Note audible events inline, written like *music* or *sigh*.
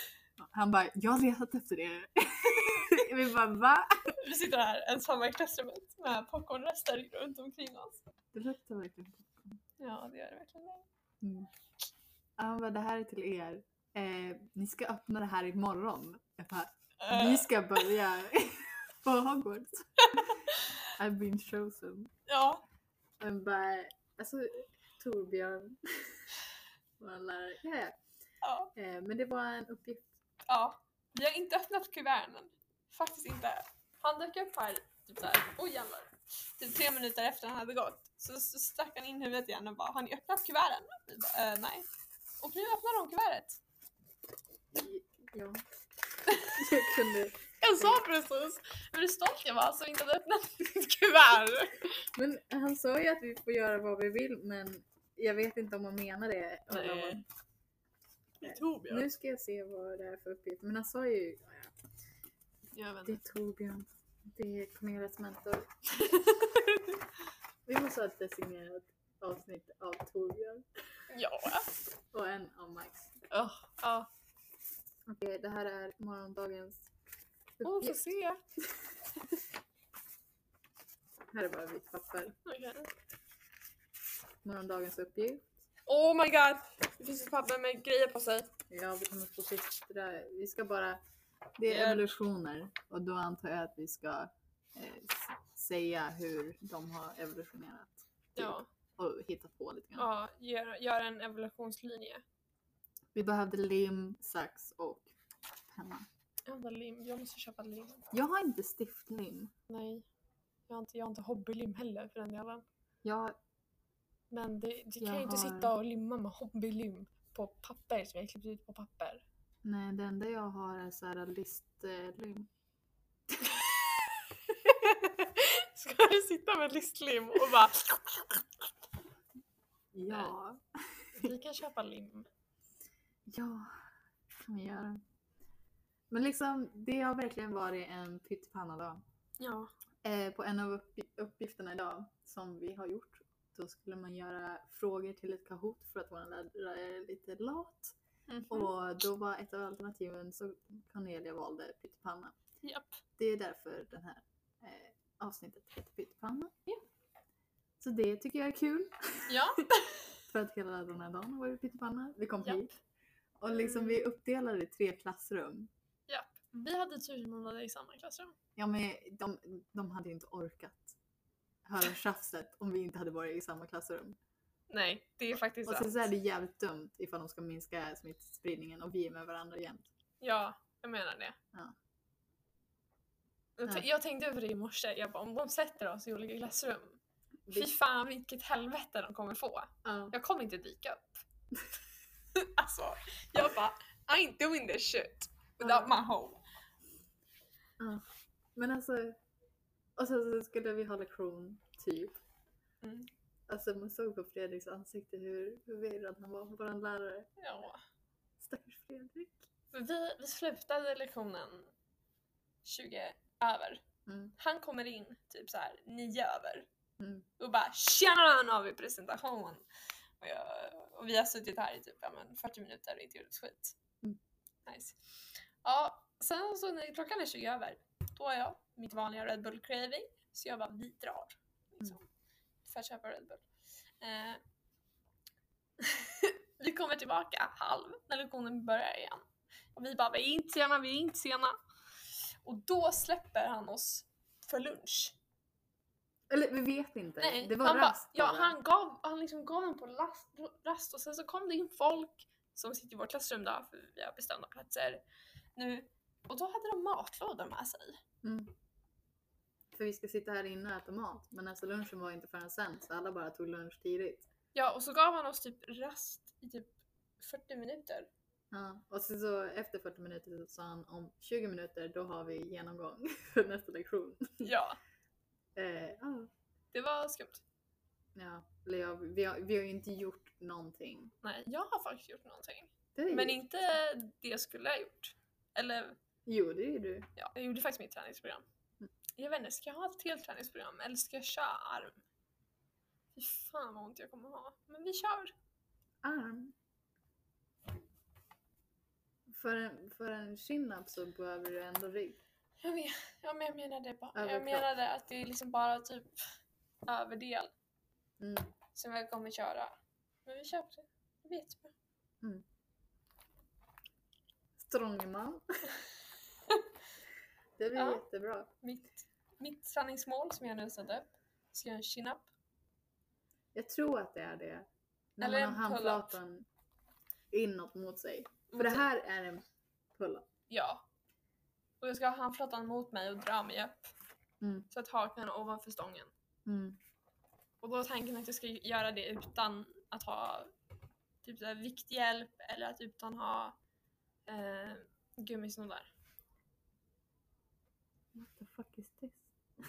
Han bara, jag har letat efter er. *laughs* vi bara, va? Vi sitter här ensamma i klassrummet med popcornrester runt omkring oss. Det luktar verkligen Ja, det gör det verkligen. Mm. Han bara, det här är till er. Eh, ni ska öppna det här imorgon. Jag bara, Eh, Vi ska börja *laughs* *laughs* på Hogwarts. I've been chosen. ja, Men bara, alltså Torbjörn. *laughs* Vår lärare. Ja, ja. ja. Eh, Men det var en uppgift. Ja. Vi har inte öppnat kuverten. än. Faktiskt inte. Han dök upp här, typ såhär. Oj jävlar. Typ tre minuter efter han hade gått så, så stack han in huvudet igen och bara “Har ni öppnat kuverten?” Vi bara, äh, “Nej”. Och nu öppnar de kuvertet. Ja. *laughs* Jag kunde... Jag sa precis hur stolt jag var som inte hade öppnat ett kuvert. Men han sa ju att vi får göra vad vi vill men jag vet inte om han menar det. om han var Det tog jag. Nu ska jag se vad det är för uppgift. Men han sa ju Jag vet det är inte. Torbjörn. Det är Cornelias mentor. Vi måste ha ett designerat avsnitt av Torbjörn *laughs* Ja. och en av Max. Oh, oh. Okej, det här är morgondagens oh, får uppgift. se. här är bara vitt papper. Okej. Morgondagens uppgift. Oh my god! Det finns ett papper med grejer på sig. Ja, vi kommer få systra. Vi ska bara... Det Ja. är evolutioner och då antar jag att vi ska eh, s- säga hur de har evolutionerat Ja, och hitta på lite grann. ja gör, gör en evolutionslinje. Vi behövde lim, sax och penna. Vänta, lim. Jag måste köpa lim. Jag har inte stiftlim. Nej. Jag har inte, jag har inte hobbylim heller för den delen. Jag, Men det, du kan Jag ju inte har- sitta och limma med hobbylim på papper som jag klippt ut på papper. nej, det enda jag har är så här listlim. *laughs* Ska du sitta med listlim och bara Ja, Vi kan köpa lim. ja, kan vi göra. Men liksom, det har verkligen varit en pyttipanna dag. Ja. Eh, på en av uppi- uppgifterna idag som vi har gjort, då skulle man göra frågor till ett Kahoot för att vår lärare är lite lat. Mhm. Och då var ett av alternativen så Cornelia valde pyttipanna. Japp. Det är därför det här eh, avsnittet heter Pyttipanna. Så det tycker jag är kul. Ja. För att hela den här dagen har varit pyttipanna. Vi kom Japp. hit. Och liksom vi är uppdelade i tre klassrum. Vi hade tur som hamnade i samma klassrum. Ja men de, de hade ju inte orkat höra tjafset om vi inte hade varit i samma klassrum. Nej, det är faktiskt Och sen sant. så är det jävligt dumt ifall de ska minska smittspridningen och vi är med varandra jämt. Ja, jag menar det. Ja. Jag, Ja. t- jag tänkte över det i morse. Jag bara, om de sätter oss i olika klassrum. Fy Vi- fan vilket helvete de kommer få. Ja. Jag kommer inte dyka upp. *laughs* alltså, jag bara "Ah, I ain't doing this shit without my home. Men alltså, och sen så skulle vi ha lektion typ. Mm. Alltså man såg på Fredriks ansikte hur förvirrad han var, vår lärare. Ja. Stackars Fredrik. Men Vi, vi slutade lektionen 20 över. Mm. Han kommer in typ så här 9 över Mm. och bara “Tjena, nu har vi presentation!” och, jag, och vi har suttit här i typ ja, men 40 minuter och inte gjort ett skit. Mm. Nice. Ja, sen så när klockan är 20 över, då har jag mitt vanliga Red Bull craving så jag bara “Vi drar” liksom, Mm. för att köpa Red Bull. Eh, *laughs* vi kommer tillbaka halv när lektionen börjar igen. Och vi bara “Vi är inte sena, vi är inte sena” och då släpper han oss för lunch. Eller vi vet inte. Nej, det var han, bara, rast ja, bara. han gav han liksom gav en på last, rast och sen så kom det in folk som sitter i vårt klassrum då, för vi har bestämda platser nu. Och då hade de matlådor med sig. Mm. För vi ska sitta här inne och äta mat. Men alltså lunchen var inte förrän sen så alla bara tog lunch tidigt. Ja, och så gav han oss typ rast i typ 40 minuter. Ja. Och sen så efter 40 minuter så sa han om 20 minuter då har vi genomgång *laughs* för nästa lektion. Ja, Eh, ja. det var skumt. ja. Eller ja, vi, har, vi har ju inte gjort någonting. Nej, jag har faktiskt gjort någonting. Det har vi Men gjort. inte det jag skulle ha gjort. Eller, Jo, det är ju du. ja, Mm. jag gjorde faktiskt mitt träningsprogram. Jag vet inte, ska jag ha ett till träningsprogram eller ska jag köra arm? Fy fan vad ont jag kommer ha. Men vi kör! Arm. För en, för en chin-up så behöver du ändå rygg. Jag vet, ja, men jag menade bara, jag Överkropp. menade att det är liksom bara typ överdel Mm. som jag kommer köra. Men vi kör på det. Jag vet inte. Strongman. *laughs* det blir Ja. jättebra. Mitt, mitt träningsmål som jag nu satt upp ska jag göra en chin-up. Jag tror att det är det. När Eller man har en pull-up. handflatan inåt mot sig. För mot det en- här är en pull-up. Ja. Och jag ska ha handflatan mot mig och dra mig upp Mm. så att hakan är ovanför stången. Mm. Och då var tanken att jag skulle göra det utan att ha typ så här vikthjälp eller att utan ha eh, gummisnoddar. What the fuck is this?